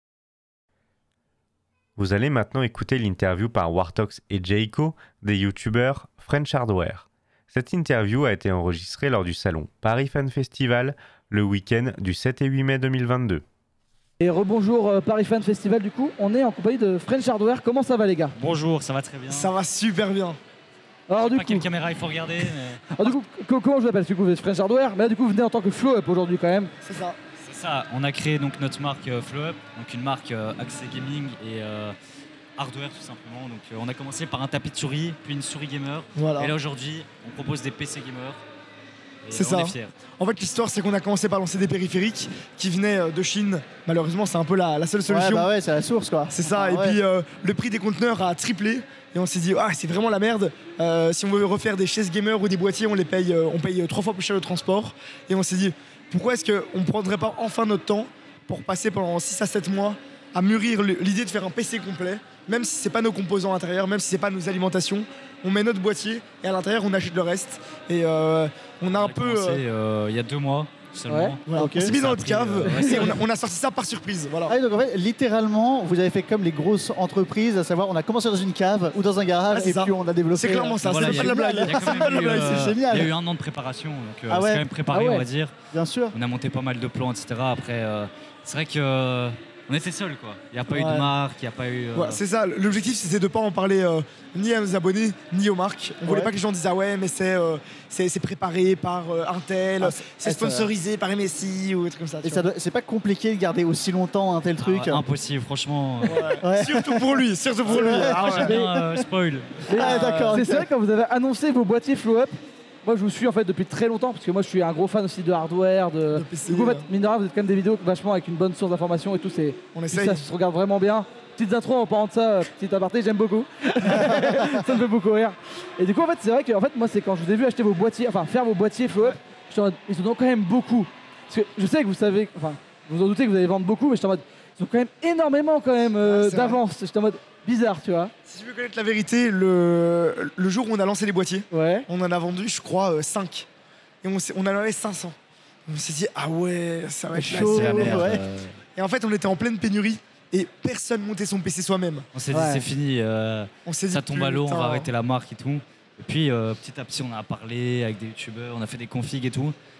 Vous allez maintenant écouter l'interview par Wartox et Jayco des youtubeurs French Hardware. Cette interview a été enregistrée lors du salon Paris Fan Festival le week-end du 7 et 8 mai 2022. Et rebonjour euh, Paris Fan Festival du coup, on est en compagnie de French Hardware, comment ça va les gars Bonjour, ça va très bien. Ça va super bien. Alors du pas coup, quelle caméra il faut regarder. mais alors, du coup, co- comment je vous appelle Du coup vous êtes French Hardware, mais là du coup vous venez en tant que flow up aujourd'hui quand même. C'est ça. C'est ça. On a créé donc notre marque euh, Flow Up, donc une marque euh, axée gaming et euh, hardware tout simplement. Donc euh, on a commencé par un tapis de souris, puis une souris gamer. Voilà. Et là aujourd'hui, on propose des PC gamer. Et C'est on ça. est fiers. En fait, l'histoire, c'est qu'on a commencé par lancer des périphériques qui venaient euh, de Chine. Malheureusement, c'est un peu la, la seule Ouais, solution. bah ouais, c'est la source quoi. C'est ça. Ah et ouais. puis, euh, le prix des conteneurs a triplé. Et on s'est dit, ah, c'est vraiment la merde. Euh, si on veut refaire des chaises gamer ou des boîtiers, on les paye, euh, on paye euh, trois fois plus cher le transport. Et on s'est dit, pourquoi est-ce qu'on ne prendrait pas enfin notre temps pour passer pendant 6 à 7 mois à mûrir le- l'idée de faire un PC complet, même si c'est pas nos composants intérieurs, même si c'est pas nos alimentations, on met notre boîtier et à l'intérieur on achète le reste. Et euh, on a On un a peu. commencé, euh, euh, il y a deux mois seulement. Ouais. Voilà, Ah, Ok. on s'est mis Ça dans a notre pris, euh, cave ouais. et on a, on a sorti ça par surprise. Voilà. Ah oui, donc en fait, littéralement, vous avez fait comme les grosses entreprises, à savoir on a commencé dans une cave ou dans un Ah, garage c'est et ça. puis on a développé. C'est clairement ça, Voilà, c'est pas il de y a- la Il blague. génial. y a quand pas de même eu, la blague, euh, c'est génial. il y a eu un an de préparation, donc euh, Ah on s'est ouais. quand même préparé, Ah ouais. on va dire. Bien sûr. On a monté pas mal de plans, etc. Après, euh, c'est vrai que euh, on était seuls, quoi. Il n'y a pas eu Ouais. de marque, il n'y a pas eu. euh, Ouais, c'est ça, l'objectif c'était de pas en parler euh, ni à nos abonnés ni aux marques. On voulait Ouais. pas que les gens disent ah ouais mais c'est euh, c'est c'est préparé par euh, un tel, Ah, c'est ah, ça- sponsorisé par MSI ou des trucs comme ça. tu Et ça vois. doit- c'est pas compliqué de garder aussi longtemps un tel ah, truc. impossible, franchement. Ouais. Surtout pour lui, surtout pour lui. Ah ouais. J'aime bien euh, spoil. Ah, d'accord. C'est ok. ça, quand vous avez annoncé vos boîtiers flow up, moi je vous suis en fait depuis très longtemps, parce que moi je suis un gros fan aussi de hardware, de... De PC, Du coup, en fait, hein. mine de rien, vous êtes quand même des vidéos vachement avec une bonne source d'information et tout, c'est... On Puis essaye. ça se regarde vraiment bien. Petites intros en parlant de ça, euh, petit aparté, j'aime beaucoup. ça me fait beaucoup rire. Et du coup, en fait, c'est vrai que en fait, moi, c'est quand je vous ai vu acheter vos boîtiers, enfin faire vos boîtiers flow up, j'étais en mode, ils en ont quand même beaucoup. Parce que je sais que vous savez, enfin, vous en doutez que vous allez vendre beaucoup, mais j'étais en mode, ils ont quand même énormément quand même euh, Ah, c'est vrai. d'avance. J'étais en mode bizarre, tu vois. Si tu veux connaître la vérité, le, le jour où on a lancé les boîtiers, Ouais. on en a vendu je crois 5 et on, s'est- on en avait 500. On s'est dit ah ouais ça va être Chaud, C'est la la merde. merde. ouais. euh, Et en fait, on était en pleine pénurie et personne montait son PC soi-même. on s'est dit, Ouais. c'est fini, euh, On s'est dit ça tombe à l'eau, on putain. va arrêter la marque et tout. Et puis, euh, petit à petit, on a parlé avec des youtubeurs, on a fait des configs et tout.